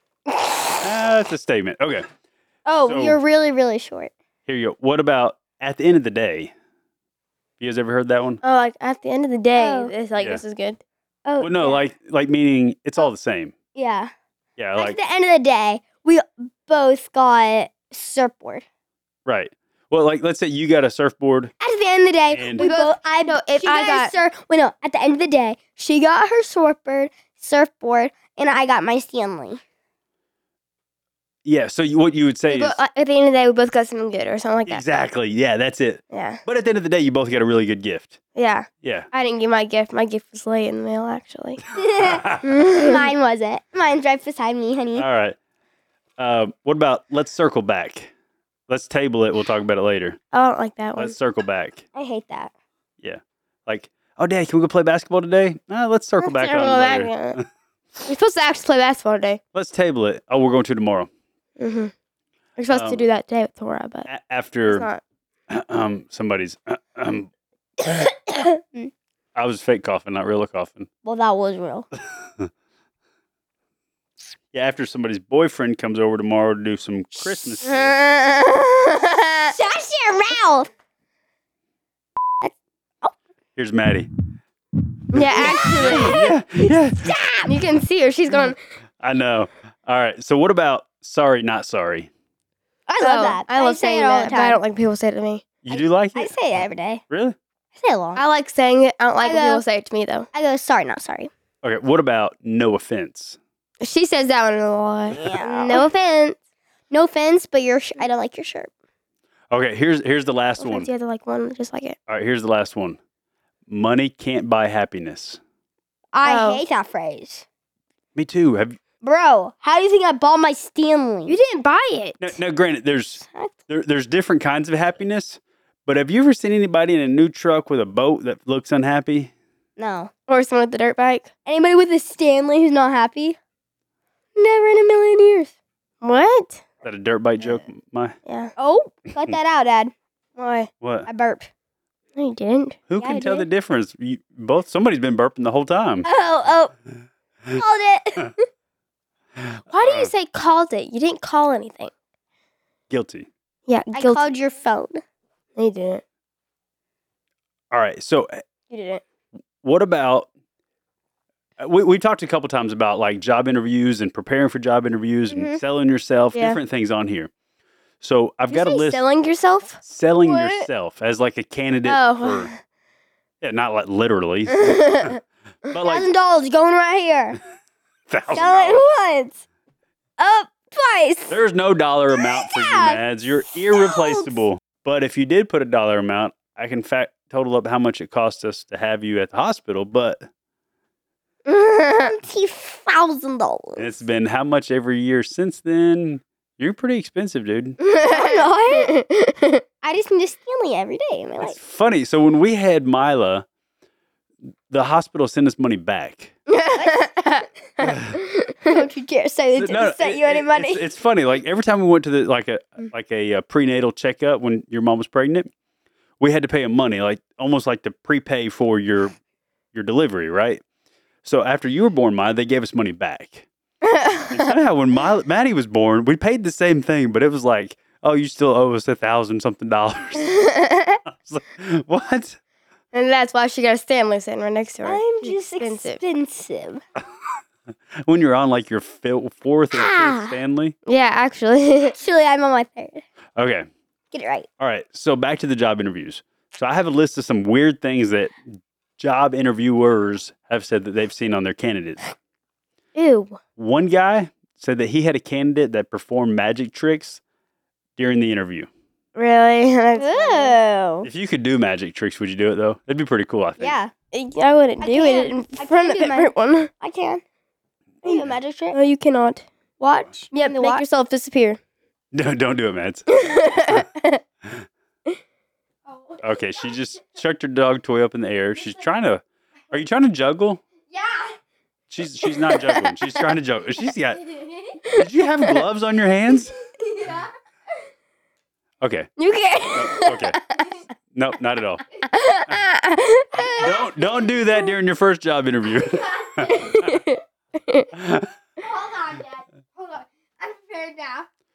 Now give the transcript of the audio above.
Ah, that's a statement. Okay. oh, so- you're really really short. Here you go. What about at the end of the day? You guys ever heard that one? Oh, like at the end of the day, Oh. it's like Yeah. this is good. Oh Well, no, like like meaning it's all the same. yeah. Yeah, At like the end of the day, we both got surfboard. right. Well, like let's say you got a surfboard. At the end of the day, And- we both. I know if I got- surf. Wait, no. At the end of the day, she got her surfboard, surfboard, and I got my Stanley. Yeah. So you, what you would say We bo- is uh, at the end of the day, we both got something good or something like that. exactly. Yeah, that's it. Yeah. But at the end of the day, you both got a really good gift. Yeah. Yeah. I didn't get my gift. My gift was late in the mail, actually. all Mine wasn't. Mine's right beside me, honey. right. Um, what about let's circle back? Let's table it. We'll talk about it later. I don't like that one. Let's circle back. I hate that. Like, oh, Dad, can we go play basketball today? Uh, let's circle back on Circle it back later. on it. We're supposed to actually play basketball today. Let's table it. Oh, we're going to tomorrow Mm-hmm. We're supposed Um, to do that today with Thora, but a- it's after. not. um somebody's um I was fake coughing, not real coughing. well, that was real. Yeah, after somebody's boyfriend comes over tomorrow to do some Christmas. stuff. Shut your mouth. Here's Maddie. Yeah, actually, yeah, yeah. you can see her. She's going. I know. All right. So what about sorry, not sorry? I "Oh, love that. I love say saying it all that, the but I time. don't like when people say it to me. You do like I, it? say it every day. Really? I say it a lot. I like saying it. I don't like I when go- people say it to me though. I go sorry, not sorry. Okay. What about no offense? She says that one a lot. Yeah. No offense. No offense, but your sh- I don't like your shirt. Okay. Here's here's the last No one. offense. You have to like one just like it. All right. Here's the last one. Money can't buy happiness. I Oh. hate that phrase, Me too. Have bro. How do you think I bought my Stanley? You didn't buy it. no, no granted, there's there, there's different kinds of happiness, but have you ever seen anybody in a new truck with a boat that looks unhappy? No. Or someone with the dirt bike. Anybody with a Stanley who's not happy? Never in a million years. What? Is that a dirt bike joke? Uh, My Yeah. Oh, cut that out, Dad. Why? what? I burped. No, you didn't. Who yeah, can I tell did. the difference? You, both somebody's been burping the whole time. Oh, oh. Called it. Uh, Why Uh. do you say called it? You didn't call anything. guilty? Yeah, I guilty. called your phone. No, you didn't. All right. So uh, You didn't. what about uh, we, we've talked a couple times about like job interviews and preparing for job interviews Mhm. and selling yourself Yeah. different things on here so i've got a list Selling yourself? selling What? yourself as like a candidate Oh. for yeah, not like literally That's but Thousand like dollars going right here. thousand Sell it dollars. once. Up twice. there's no dollar amount for you Yeah. mads you're irreplaceable but if you did put a dollar amount i can fact total up how much it cost us to have you at the hospital but Twenty thousand dollars. it's been how much every year since then you're pretty expensive dude I just need a Stanley every day in my It's life. funny. So when we had Mila, the hospital sent us money back. Don't you dare say they No, no, didn't send it- you any it- money. It's, it's funny. Like every time we went to the like a Mm. like a, uh prenatal checkup when your mom was pregnant, we had to pay them money, like almost like to prepay for your your delivery, right? So after you were born, Mila, they gave us money back. And somehow when Mila, Maddie was born, we paid the same thing, but it was like, oh, you still owe us a thousand something dollars. I was like, what? And that's why she got a Stanley sitting right next to her. I'm It's just expensive. When you're on like your fil- fourth or Ah. fifth Stanley. Yeah, actually. Actually, I'm on my third. Okay. Get it right. All right. So back to the job interviews. So I have a list of some weird things that job interviewers have said that they've seen on their candidates. Ew. One guy said that he had a candidate that performed magic tricks during the interview. Really? That's funny. Ooh. If you could do magic tricks, would you do it though? That'd be pretty cool, I think. Yeah, I wouldn't I do it can't- in I front of can't do my- everyone. I can. Can you do a magic trick? No, you cannot. Watch. Yep, Can you make watch? yourself disappear. No, don't do it, Mads. Okay, she just chucked her dog toy up in the air. She's trying to Are you trying to juggle? Yeah. She's she's not juggling. She's trying to juggle. She's got Did you have gloves on your hands? yeah. Okay. You can't. Okay. Nope, not at all. don't don't do that during your first job interview. Hold on, Dad. Hold on. I'm prepared now.